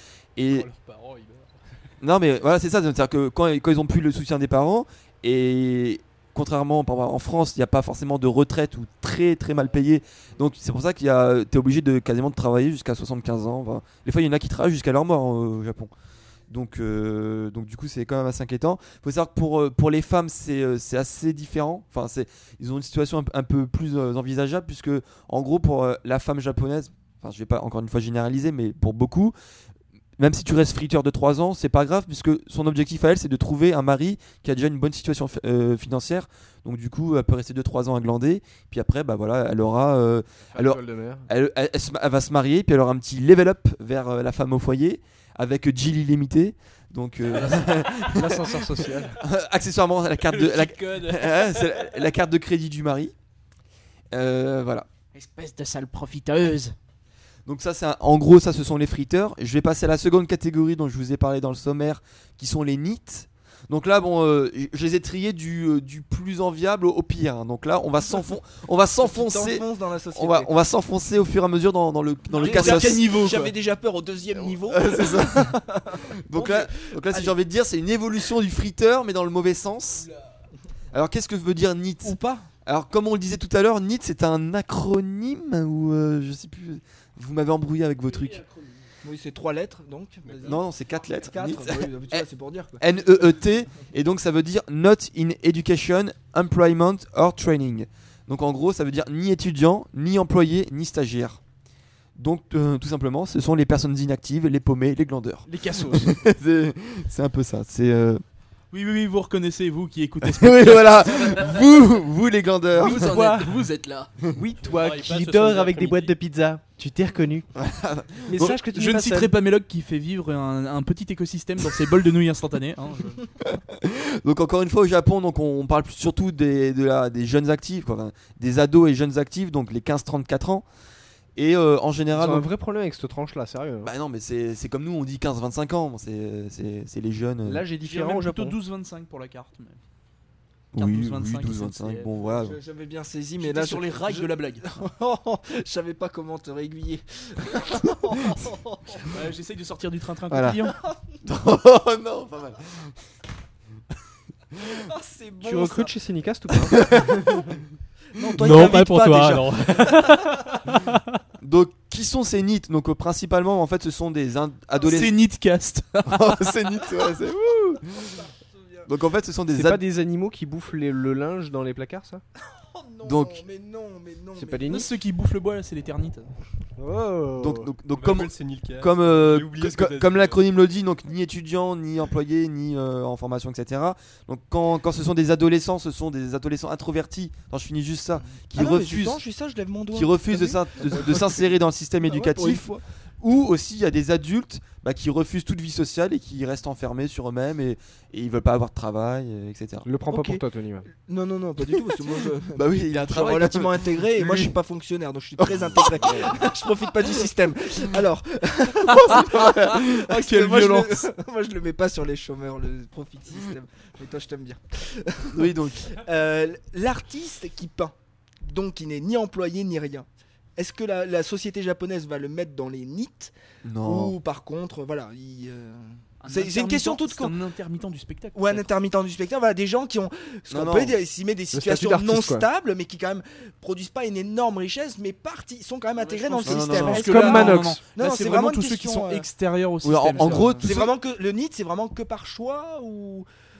et leurs parents, ils meurent. non, mais voilà, c'est ça. C'est-à-dire que quand, quand ils ont plus le soutien des parents et contrairement, par exemple, en France, il n'y a pas forcément de retraite ou très très mal payé. Donc, c'est pour ça qu'il y a, t'es obligé de quasiment de travailler jusqu'à 75 ans. Enfin, des fois, il y en a qui travaillent jusqu'à leur mort euh, au Japon. Donc, euh, donc du coup, c'est quand même assez inquiétant. faut savoir que pour, euh, pour les femmes, c'est euh, c'est assez différent. Enfin, c'est- ils ont une situation un, un peu plus euh, envisageable, puisque en gros, pour euh, la femme japonaise, enfin, je vais pas encore une fois généraliser, mais pour beaucoup, même si tu restes friteur de 3 ans, c'est pas grave, puisque son objectif à elle, c'est de trouver un mari qui a déjà une bonne situation fi- euh, financière. Donc, du coup, elle peut rester 2-3 ans à glander, puis après, bah voilà, elle aura. euh, Alors- École de mer. elle, elle- elle se- elle va se marier, puis elle aura un petit level up vers euh, la femme au foyer avec Jill illimité. Donc, euh, L'ascenseur social. accessoirement, la carte de la, Cheat code. Ouais, c'est la- la carte de crédit du mari. Euh, voilà. Espèce de sale profiteuse. Donc ça, c'est un- en gros, ça, ce sont les friteurs. Je vais passer à la seconde catégorie dont je vous ai parlé dans le sommaire, qui sont les NEET. Donc là, bon, euh, je les ai triés du, euh, du plus enviable au, au pire. hein. Donc là, on va s'enfon- on va Tu s'enfoncer. t'enfonces dans la société. On va, on va s'enfoncer au fur et à mesure dans, dans le, dans le J'avais- cassos. j'avais- caniveau, quoi. J'avais déjà peur au deuxième niveau. Euh, c'est ça. donc là, donc là si Allez. j'ai envie de dire, c'est une évolution du friteur, mais dans le mauvais sens. Alors qu'est-ce que veut dire NIT Ou pas Alors comme on le disait tout à l'heure, NIT c'est un acronyme ou euh, je sais plus. Vous m'avez embrouillé avec vos trucs. Oui, c'est trois lettres donc. Vas-y. Non, non, c'est quatre lettres. Quatre, bah NEET. oui, tu vois, c'est pour dire quoi. N-E-E-T, E et donc ça veut dire Not in Education, Employment or Training. Donc en gros, ça veut dire ni étudiant, ni employé, ni stagiaire. Donc euh, tout simplement, ce sont les personnes inactives, les paumés, les glandeurs. Les cassos. c'est c'est un peu ça. C'est euh, oui, oui, oui, vous reconnaissez, vous qui écoutez ce oui, voilà, vous, vous les glandeurs. Vous, en Quoi êtes, vous êtes là. Oui, travaille toi pas qui ce dors samedi avec des après-midi. boîtes de pizza, tu t'es reconnu. Mais Bon, sache que tu Je n'es ne pas citerai seul. pas Méloc qui fait vivre un, un petit écosystème dans ses bols de nouilles instantanées. hein, je- Donc encore une fois au Japon, donc on, on parle plus- surtout des, de la, des jeunes actifs, quoi, enfin, des ados et jeunes actifs, donc les 15-34 ans. Et euh, en Ils général, ont un donc- vrai problème avec cette tranche là, sérieux. hein. bah non, mais c'est c'est comme nous, on dit 15-25 ans, c'est- c'est c'est les jeunes. euh, Là j'ai J'irais différent même au plutôt Japon. 12-25 pour la carte. mais- oui, 12, 25, oui, 12, ils 25, sont- Ah bon voilà. Je- J'avais bien saisi, mais J'étais là sur je- les rails je- Oh, de la blague. je savais pas comment te réaiguiller. Ouais, J'essaye de sortir du train-train Voilà. quotidien. oh non, pas mal. Ah, c'est bon. Tu ça. recrutes chez Cinecast ou pas Non, toi, il non, t'invite pas pour toi. déjà. alors. Donc, qui sont ces NIT Donc, euh, principalement, en fait, ce sont des in- Ah, adolescents. C'est Nitcast. Oh, C'est NIT, ouais, c'est wouh. Donc, en fait, ce sont C'est des pas ad- des animaux qui bouffent les- le linge dans les placards ça Oh non, Donc- mais non, mais non. C'est mais pas des nids Ceux qui bouffent le bois, là, c'est les ternites. Oh. donc, donc, donc, On comme, m'appelle Senilka. comme, euh, J'ai oublié ce co- que t'as dit. comme l'acronyme le dit, donc ni étudiant, ni employé, ni euh, en formation, etc. Donc, quand, quand ce sont des adolescents, ce sont des adolescents introvertis. Attends, je finis juste ça. Qui Ah non, mais refusent, pourtant, je suis ça, je lève mon doigt. qui refusent T'as de vu s'in- de- de s'insérer dans le système Ah ouais, pour une éducatif. fois. Ou aussi il y a des adultes bah, qui refusent toute vie sociale et qui restent enfermés sur eux-mêmes et, et ils veulent pas avoir de travail, euh, etc. Le prends pas Ok. pour toi Tony. va. Non, non, non, pas du tout. Parce que moi, je... Bah oui, il a un Ah je travaille travail relativement intégré et moi je suis pas fonctionnaire donc je suis très intégré. je profite pas du système. Alors, Ah, quelle moi, je le- violence. moi je le mets pas sur les chômeurs, le profit système. Mais toi je t'aime bien. Oui, donc Euh, L'artiste qui peint, donc qui n'est ni employé ni rien. Est-ce que la, la société japonaise va le mettre dans les NIT non. ou par contre, voilà, il, euh, Un C'est- c'est une question intermittent- toute c'est con. un intermittent du spectacle. ou un intermittent du spectacle, voilà, des gens qui ont ce Non, qu'on non. peut dire, s'y met des statut situations d'artiste, non quoi. stables, mais qui quand même produisent pas une énorme richesse, mais partie, sont quand même intégrés dans le pense- non, non, système. non, Est-ce que Comme là- Manox. Non, Là, non, c'est vraiment, une tous ceux qui question, sont euh, extérieurs au Oui, en- système. en ça. gros, tout C'est vraiment que le NIT, c'est vraiment que par choix ou